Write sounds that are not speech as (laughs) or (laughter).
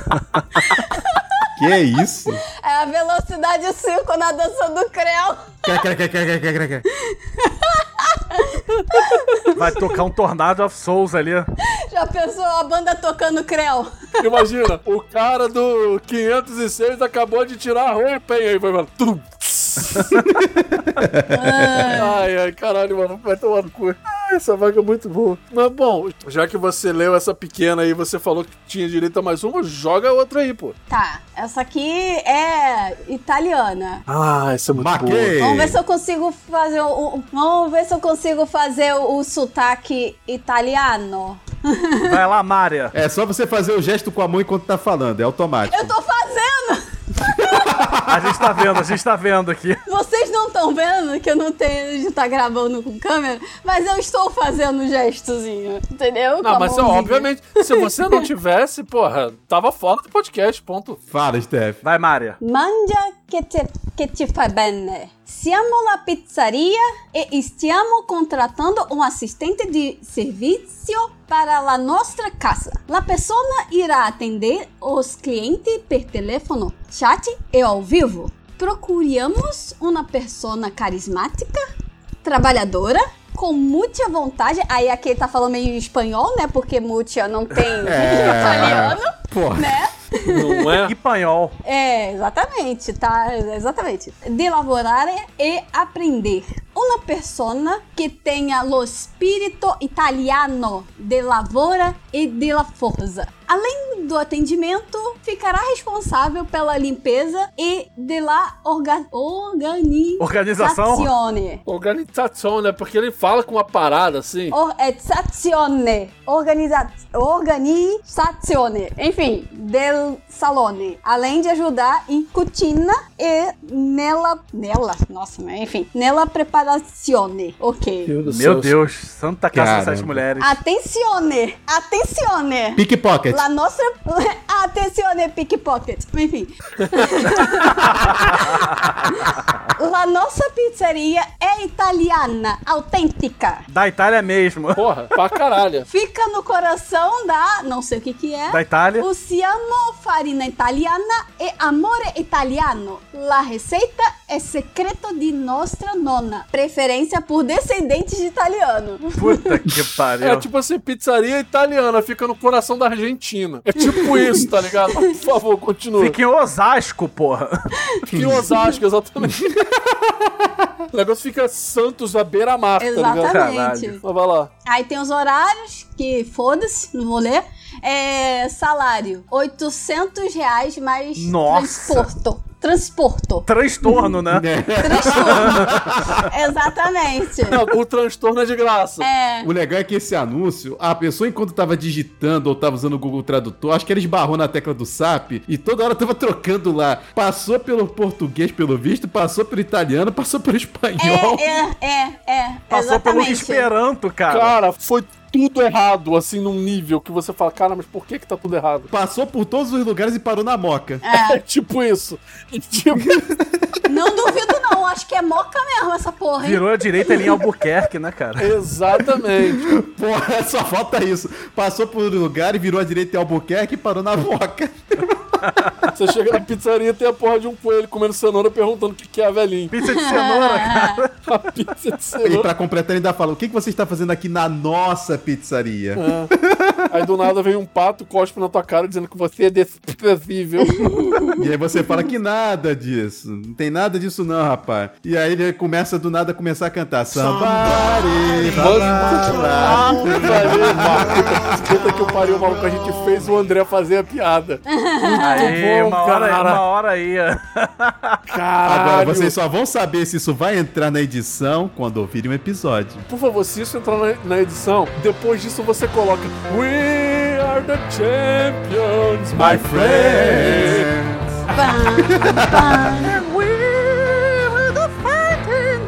que é isso? É a velocidade 5 na dança do Creu. Quer, quer, quer, quer, quer, quer, quer, quer. Vai tocar um Tornado of Souls ali. Já pensou a banda tocando Creu? Imagina, o cara do 506 acabou de tirar a roupa, hein? Aí vai, mano. Tum, tss. ai, ai, caralho, mano, vai tomar no cu. Ah, essa vaga é muito boa. Mas bom, já que você leu essa pequena aí, você falou que tinha direito a mais uma, joga outra aí, pô. Tá, essa aqui é italiana. Ah, essa é muito boa. Maquei. Vamos ver se eu consigo fazer o, o- vamos ver se eu consigo fazer o, o sotaque italiano. Vai lá, Mária. É só você fazer o gesto com a mão enquanto tá falando, é automático. Eu tô fazendo. A gente tá vendo, a gente tá vendo aqui. Vocês não estão vendo que eu não tenho, a gente tá gravando com câmera, mas eu estou fazendo um gestozinho, entendeu? Com Não, a mas é, mãozinha. obviamente, se você não tivesse, porra, tava fora do podcast, ponto. Fala, Steph. Vai, Mária. Mangia che ti, che ti fa bene. Siamo la pizzeria e stiamo contratando un assistente di servizio para la nostra casa. La persona irá atender os clientes per telefono, chat e ao vivo. Procuramos uma persona carismática, trabalhadora, com muita vontade. Aí aqui ele tá falando meio espanhol, né? Porque mucha não tem É. italiano, Porra. né? Não é? Que panhol. É, exatamente, tá? Exatamente. De elaborar e aprender. Uma persona que tenha lo spirito italiano de lavora e de la forza. Além do atendimento, ficará responsável pela limpeza e de la orga organizazione. Organização? Organização, né? Porque ele fala com uma parada assim. Organizzazione. Organiza organizzazione. Enfim, del salone. Além de ajudar em cucina e nela. Nela? Nossa, mas enfim. Nela preparazione. Ok. Deus Meu Deus, santa casa das Caramba. sete mulheres. Atenzione! Atenzione! Pickpocket. La nossa. (laughs) Atenzione, pickpocket. Enfim. La nossa pizzaria é italiana, autêntica. Da Itália mesmo. Porra, pra caralho. Fica no coração da. Não sei o que que é. Da Itália. O siamo farina italiana e amore italiano. La receita é secreto de nostra nona. Preferência por descendentes (laughs) de italiano. Puta que É pariu. tipo assim, pizzaria italiana, fica no coração da Argentina. É tipo isso, tá ligado? Por favor, continua. Fica em Osasco, porra. (laughs) Fica em Osasco, exatamente. o negócio fica Santos à beira-mar, tá ligado? Exatamente. Caralho. Mas vai lá. Aí tem os horários, que foda-se, não vou ler. É, salário, 800 reais mais Nossa. transporto. (laughs) Transporto. Transtorno, né? É. É. Transtorno. Exatamente. Não, o transtorno é de graça. É. O legal é que esse anúncio, a pessoa enquanto tava digitando ou tava usando o Google Tradutor, acho que ela esbarrou na tecla do SAP e toda hora tava trocando lá. Passou pelo português, pelo visto, passou pelo italiano, passou pelo espanhol. É, é, é, é. Passou pelo exatamente. Esperanto, cara. Cara, foi tudo errado, assim, num nível que você fala, cara, mas por que que tá tudo errado? Passou por todos os lugares e parou na moca. (laughs) É tipo isso. É tipo, Não duvido, não. Acho que é moca mesmo essa porra, hein? Virou a direita ali em Albuquerque, (laughs) né, cara? exatamente. Porra, (laughs) só falta isso. Passou por um lugar e virou à direita em Albuquerque e parou na moca. Você chega na pizzaria e tem a porra de um coelho comendo cenoura perguntando o que, que é velhinho. Pizza de cenoura, cara. A pizza de E cenoura. pra completar, ele ainda fala: o que, que você está fazendo aqui na nossa pizzaria? Aí do nada vem um pato, cospe na tua cara dizendo que você é desprezível. (laughs) E aí você fala que nada disso. Não tem nada disso, não, rapaz. E aí ele começa do nada a começar a cantar. Somebody, Ah, puta que pariu, Puta que o pariu, maluco. A gente fez o André fazer a piada. Aí, bom, uma hora, aí, cara. uma hora aí. é. Caralho. Agora vocês só vão saber se isso vai entrar na edição quando ouvirem um episódio. Por favor, se isso entrar na, na edição, depois disso você coloca We are the champions, my friend.